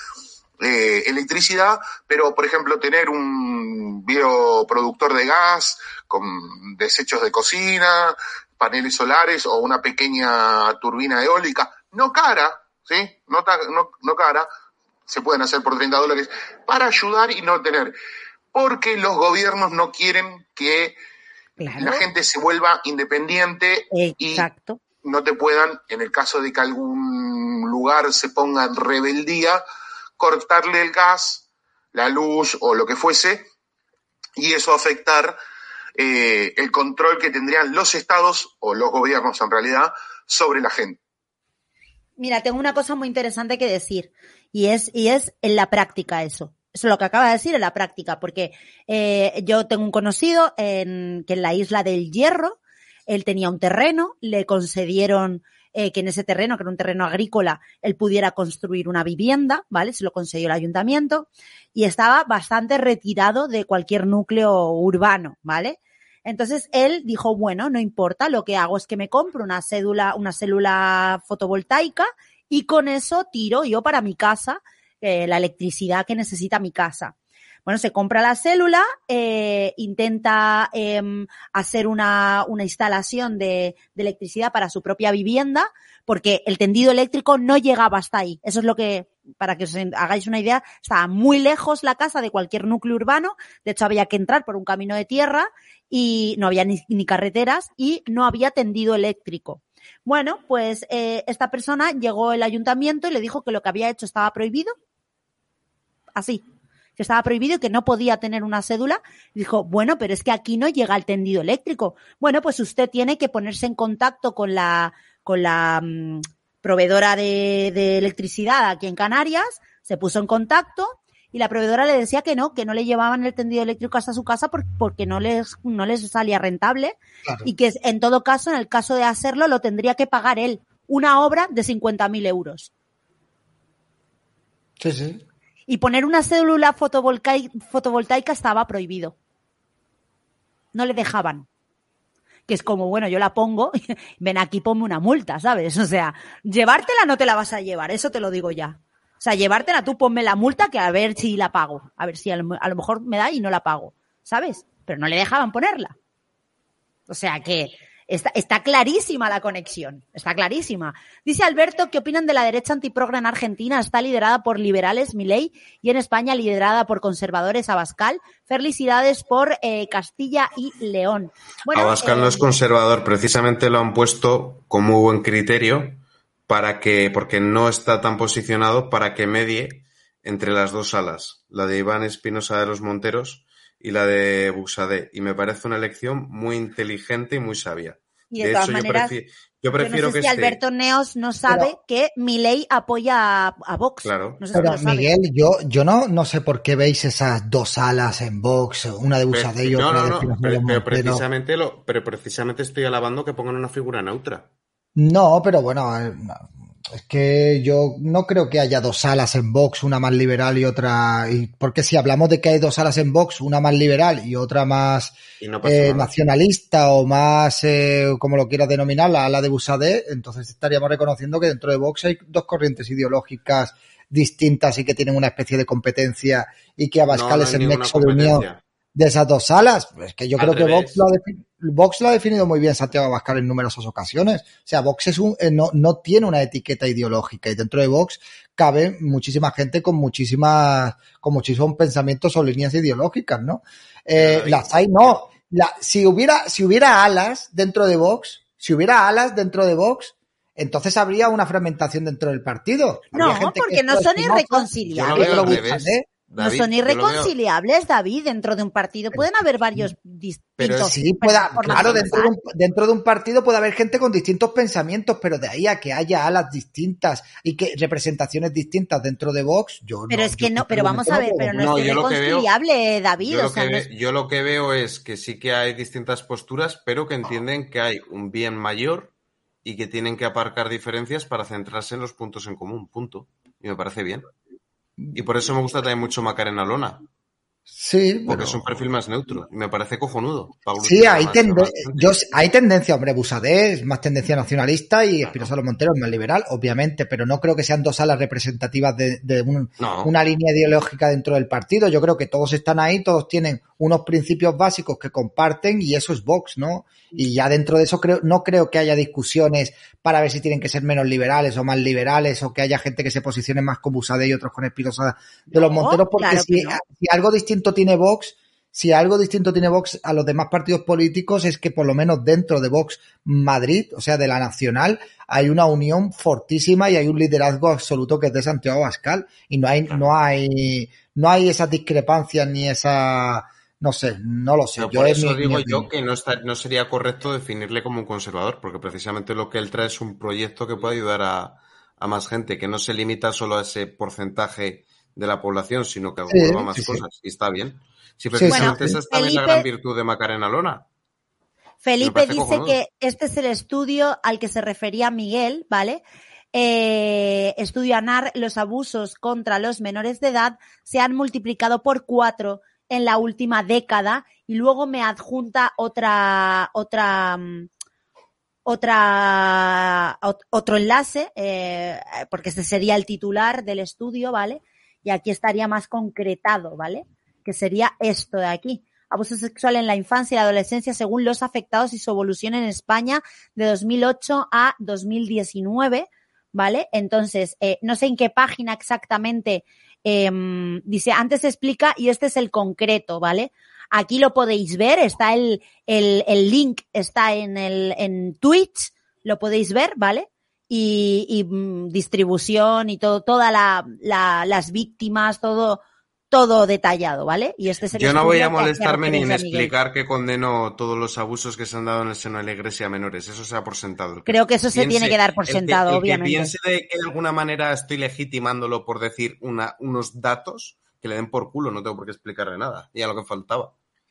eh, electricidad, pero por ejemplo tener un bioproductor de gas con desechos de cocina, paneles solares o una pequeña turbina eólica, no cara, ¿sí? No, no, no cara, se pueden hacer por 30 dólares, para ayudar y no tener. Porque los gobiernos no quieren que la gente se vuelva independiente Exacto. y no te puedan, en el caso de que algún lugar se ponga en rebeldía, cortarle el gas, la luz o lo que fuese, y eso afectar eh, el control que tendrían los estados o los gobiernos en realidad sobre la gente. Mira, tengo una cosa muy interesante que decir y es, y es en la práctica eso. Eso es lo que acaba de decir en la práctica, porque eh, yo tengo un conocido en, que en la isla del Hierro, él tenía un terreno, le concedieron eh, que en ese terreno, que era un terreno agrícola, él pudiera construir una vivienda, ¿vale? Se lo concedió el ayuntamiento y estaba bastante retirado de cualquier núcleo urbano, ¿vale? Entonces él dijo, bueno, no importa, lo que hago es que me compro una cédula, una célula fotovoltaica y con eso tiro yo para mi casa eh, la electricidad que necesita mi casa. Bueno, se compra la célula, eh, intenta em, hacer una, una instalación de, de, electricidad para su propia vivienda, porque el tendido eléctrico no llegaba hasta ahí. Eso es lo que, para que os hagáis una idea, estaba muy lejos la casa de cualquier núcleo urbano. De hecho, había que entrar por un camino de tierra y no había ni, ni carreteras y no había tendido eléctrico. Bueno, pues eh, esta persona llegó al ayuntamiento y le dijo que lo que había hecho estaba prohibido. Así, que estaba prohibido y que no podía tener una cédula. dijo, bueno, pero es que aquí no llega el tendido eléctrico. Bueno, pues usted tiene que ponerse en contacto con la, con la mmm, proveedora de electricidad aquí en Canarias, se puso en contacto y la proveedora le decía que no, que no le llevaban el tendido eléctrico hasta su casa porque no les, no les salía rentable claro. y que en todo caso, en el caso de hacerlo, lo tendría que pagar él, una obra de 50.000 euros. Sí, sí. Y poner una célula fotovoltaica, fotovoltaica estaba prohibido. No le dejaban. Que es como, bueno, yo la pongo, ven aquí, ponme una multa, ¿sabes? O sea, llevártela no te la vas a llevar, eso te lo digo ya. O sea, llevártela tú, ponme la multa que a ver si la pago. A ver si a lo, a lo mejor me da y no la pago, ¿sabes? Pero no le dejaban ponerla. O sea que Está, está, clarísima la conexión, está clarísima. Dice Alberto, ¿qué opinan de la derecha antiprogra en Argentina? Está liderada por liberales, Milei, y en España liderada por conservadores, Abascal. Felicidades por eh, Castilla y León. Bueno, Abascal eh, no es conservador, precisamente lo han puesto como buen criterio para que, porque no está tan posicionado para que medie entre las dos alas, la de Iván Espinosa de los Monteros y la de Buxadé. Y me parece una elección muy inteligente y muy sabia. Y de, de todas hecho, maneras, yo, prefiero, yo prefiero yo no sé que si esté... Alberto Neos no sabe pero, que Milei apoya a, a Vox. Claro. No sé pero si Miguel, yo, yo no, no sé por qué veis esas dos alas en Vox, una de Buxadé y otra no, de no, Espinosa pero, de pero, Montero. precisamente lo, pero precisamente estoy alabando que pongan una figura neutra. No, pero bueno, eh, es que yo no creo que haya dos alas en Vox, una más liberal y otra. Y porque si hablamos de que hay dos alas en Vox, una más liberal y otra más Y no eh, nacionalista o más, eh, como lo quieras denominar, la ala de Busadé, entonces estaríamos reconociendo que dentro de Vox hay dos corrientes ideológicas distintas y que tienen una especie de competencia y que Abascal No, no es el nexo de unión. De esas dos alas. Es que yo Al creo que. Vox lo, ha defi- Vox lo ha definido muy bien Santiago Abascal en numerosas ocasiones. O sea, Vox es un, eh, no, no tiene una etiqueta ideológica y dentro de Vox cabe muchísima gente con muchísimas, con muchísimos pensamientos o líneas ideológicas, ¿no? Eh, las hay, no. La, si hubiera, si hubiera alas dentro de Vox, si hubiera alas dentro de Vox, entonces habría una fragmentación dentro del partido. No, gente que porque no son irreconciliables. que es Yo lo veo al pro-Busadé, revés. No David, son irreconciliables, David, dentro de un partido. Pueden haber varios distintos. Pero sí, pueda, claro, de dentro de, un, dentro de un partido puede haber gente con distintos pensamientos, pero de ahí a que haya alas distintas y que representaciones distintas dentro de Vox, yo Pero no. es que no, pero vamos a ver, lo pero no, No, es veo- irreconciliable, David. Yo o lo, sea, que no ve- es- yo lo que veo es que sí que hay distintas posturas, pero que entienden que hay un bien mayor y que tienen que aparcar diferencias para centrarse en los puntos en común, punto. Y me parece bien. Y por eso me gusta también mucho Macarena Lona, Sí, porque pero- es un perfil más neutro. Y me parece cojonudo. Sí, hay, más, tende- más. yo, hay tendencia, hombre, Busadé es más tendencia nacionalista y Espinosa Los Monteros es más liberal, obviamente, pero no creo que sean dos alas representativas de, de un- No. una línea ideológica dentro del partido. Yo creo que todos están ahí, todos tienen unos principios básicos que comparten y eso es Vox, ¿no? Y ya dentro de eso creo, no creo que haya discusiones para ver si tienen que ser menos liberales o más liberales o que haya gente que se posicione más con Busadé y otros con Espinosa de los No, Monteros, porque claro si, no. si algo distinto tiene Vox, si algo distinto tiene Vox a los demás partidos políticos es que por lo menos dentro de Vox Madrid, o sea, de la nacional, hay una unión fortísima y hay un liderazgo absoluto que es de Santiago Abascal. Y no hay, no hay, no hay esas discrepancias ni esa, no sé, no lo sé. Pero Yo por es eso mi- digo mi yo que no, está, no sería correcto definirle como un conservador, porque precisamente lo que él trae es un proyecto que puede ayudar a, a más gente, que no se limita solo a ese porcentaje de la población, sino que Sí, más sí, sí. cosas. Y está bien. Si Sí, precisamente sí, sí. esa es también la Felipe- gran virtud de Macarena Lona. Felipe dice cojonudo. que este es el estudio al que se refería Miguel, ¿vale? Eh, estudio ANAR, los abusos contra los menores de edad se han multiplicado por cuatro en la última década y luego me adjunta otra, otra, mm, otra, ot- otro enlace, eh, porque este sería el titular del estudio, ¿vale? Y aquí estaría más concretado, ¿vale? Que sería esto de aquí. Abuso sexual en la infancia y la adolescencia según los afectados y su evolución en España de 2008 a 2019, ¿vale? Entonces, eh, no sé en qué página exactamente em, dice, antes se explica y este es el concreto, ¿vale? Aquí lo podéis ver, está el, el, el link, está en el, en Twitch, lo podéis ver, ¿vale? Y, y, mm, distribución y todo, toda la, la- las víctimas, todo, todo detallado, ¿vale? Y este es el Yo no voy a molestarme ni en Miguel. explicar que condeno todos los abusos que se han dado en el seno de la iglesia a menores. Eso se ha por sentado. Creo que eso se piense- tiene que dar por el que- sentado, el obviamente. Que piense de que de alguna manera estoy legitimándolo por decir una, unos datos que le den por culo, no tengo por qué explicarle nada. Y a lo que faltaba.